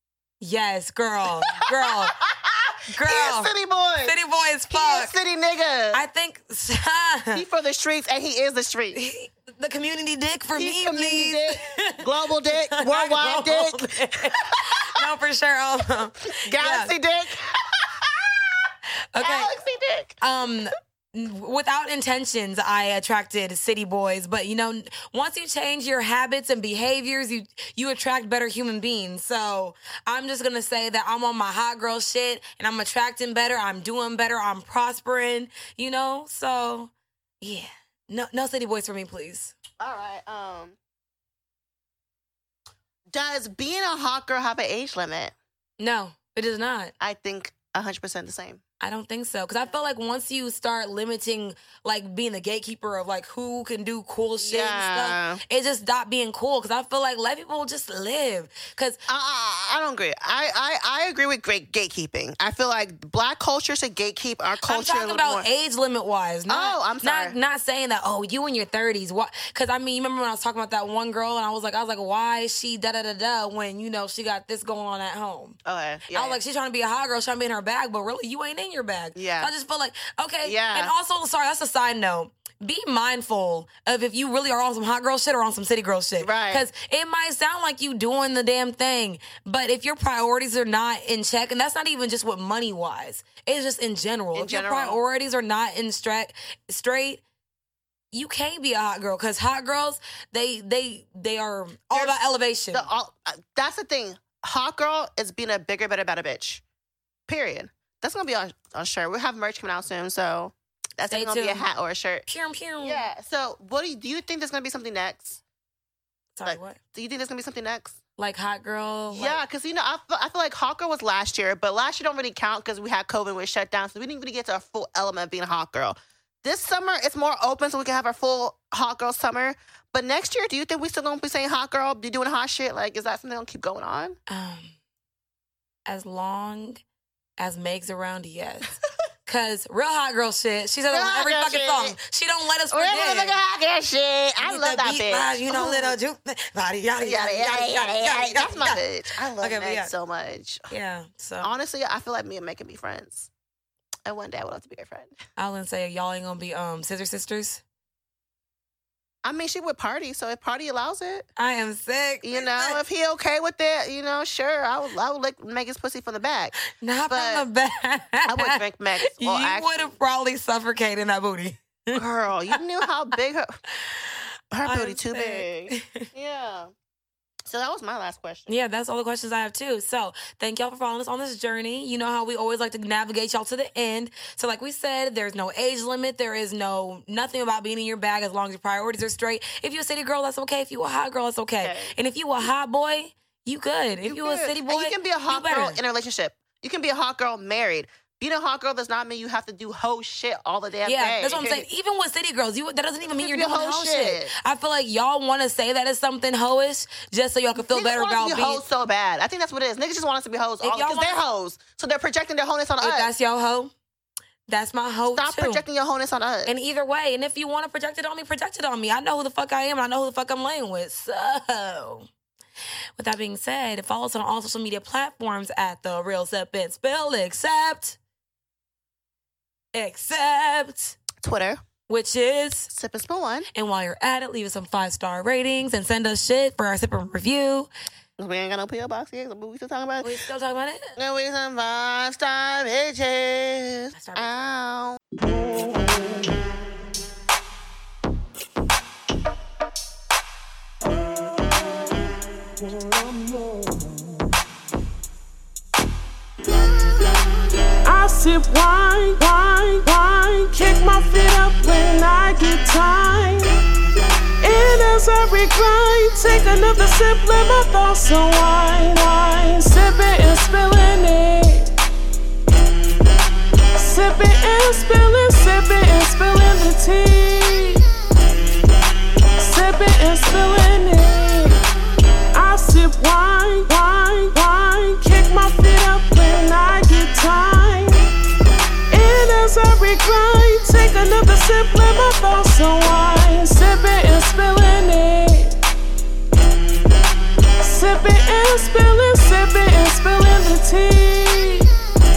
yes, girl, girl, He a girl. city boy. City boy is He a fuck. city nigga. I think he from the streets and he is the street. the community dick for He me, community please. dick, global dick, worldwide Global dick, dick. no, for sure. all of them. galaxy dick, Okay. galaxy dick. um n- without intentions i attracted city boys but you know n- once you change your habits and behaviors you you attract better human beings so i'm just gonna say that i'm on my hot girl shit and i'm attracting better i'm doing better i'm prospering you know so yeah no no city boys for me please All right. Um, does being a hot girl have an age limit? no it is not I think hundred percent the same. I don't think so. Cause I felt like once you start limiting, like being the gatekeeper of like who can do cool shit Yeah. and stuff, it just stopped being cool. Cause I feel like let people just live. Cause I, I, I don't agree. I, I I agree with great gatekeeping. I feel like black culture should gatekeep our culture. I'm a little talking about more. age limit wise. Not, Oh, I'm sorry. Not, not saying that. Oh, you in your 30s. What? Because I mean, you remember when I was talking about that one girl and I was like, I was like, why is she da da da da when you know she got this going on at home? Okay. Yeah, I was like, she's trying to be a hot girl, she's trying to be in her bag, but really, you ain't in your bag. Yeah. So I just feel like, okay. Yeah. And also, sorry, that's a side note. Be mindful of if you really are on some hot girl shit or on some city girl shit. Right. Because it might sound like you doing the damn thing, but if your priorities are not in check, and that's not even just with money wise, it's just in general. In if general. your priorities are not in stra- straight, you can't be a hot girl because hot girls, they they they are all They're- about elevation. The all, uh, that's the thing. Hot girl is being a bigger, better, better bitch. Period. That's gonna be on on shirt. We have merch coming out soon, so that's Stay either gonna be a tuned. Mm. hat or a shirt. pew pew. Yeah. So, what do you, do you think there's gonna be something next? Sorry, Like- what? Do you think there's gonna be something next? Like hot girl. like- yeah, because you know, I feel, I feel like hot girl was last year, but last year don't really count because we had COVID, and we shut down, so we didn't really get to our full element of being a hot girl. This summer it's more open, so we can have our full hot girl summer. But next year, do you think we still gonna be saying hot girl, be doing hot shit? Like, is that something gonna keep going on? Um, as long as Meg's around, yes. Cause real hot girl shit. She said it Real on hot every girl fucking shit. song. She don't let us We're forget. gonna look at that shit. I Get love the that beat bitch. vibes, you know, Ooh. little juke. Yada, yada, yada, Yada, yada, yada, yada. That's my bitch. I love Okay, okay, but yeah. Oh. so much. Yeah. So Honestly, I feel like me and Meg can be friends. And one day I would love to be her friend. I wouldn't say y'all ain't gonna be um scissor sisters. I mean, she would party, so if party allows it, I am sick. you know, if he okay with it, you know, sure, I would, I would lick Meg his pussy from the back. not but from the back. I would drink Meg. You would have probably suffocated in that booty. girl, you knew how big her her I booty am too sick. big. Yeah. So that was my last question. Yeah, that's all the questions I have too. So thank y'all for following us on this journey. You know how we always like to navigate y'all to the end. So like we said, there's no age limit. There is no nothing about being in your bag as long as your priorities are straight. If you're a city girl, that's okay. If you a hot girl, that's okay. Okay. And if you a hot boy, you good. If you, a good. city And boy, you can be a hot better. girl in a relationship. You can be a hot girl married. Being a hot girl does not mean you have to do hoe shit all the damn yeah, day. that's what I'm saying. Even with city girls, you that doesn't even mean Just you're be doing hoe whole shit. shit. I feel like y'all want to say that as something hoish just so y'all can feel Niggas better want us about to be being. hoes so bad. I think that's what it is. Niggas just want us to be hoes If all y'all because they're want- hoes, so they're projecting their wholeness on If us. that's your hoe, That's my hope Stop too. projecting your wholeness on us. and either way, and if you want to project it on me, project it on me. I know who the fuck I am. And I know who the fuck I'm laying with. So, with that being said, follow us on all social media platforms at the Real Sep and Spill, except, except, Twitter, which is sip and spoon one. And while you're at it, leave us some five star ratings and send us shit for our sip and review. We ain't got no PO box yet, but we still talking about We it. still talking about it? And we some five star bitches. Five-star bitches. Ow. I sip wine, wine, wine, kick my feet up when I get tired. It is a regret, take another sip, let my thoughts unwind. Wine, sipping and spilling it. Sipping and spilling, sipping and spilling the tea. Sipping and spilling it. I sip wine, wine, wine, kick my feet up when I get tired. It is a regret, take another sip, let my thoughts unwind. Sipping and spilling it. Sipping and spilling, sipping and spilling the tea.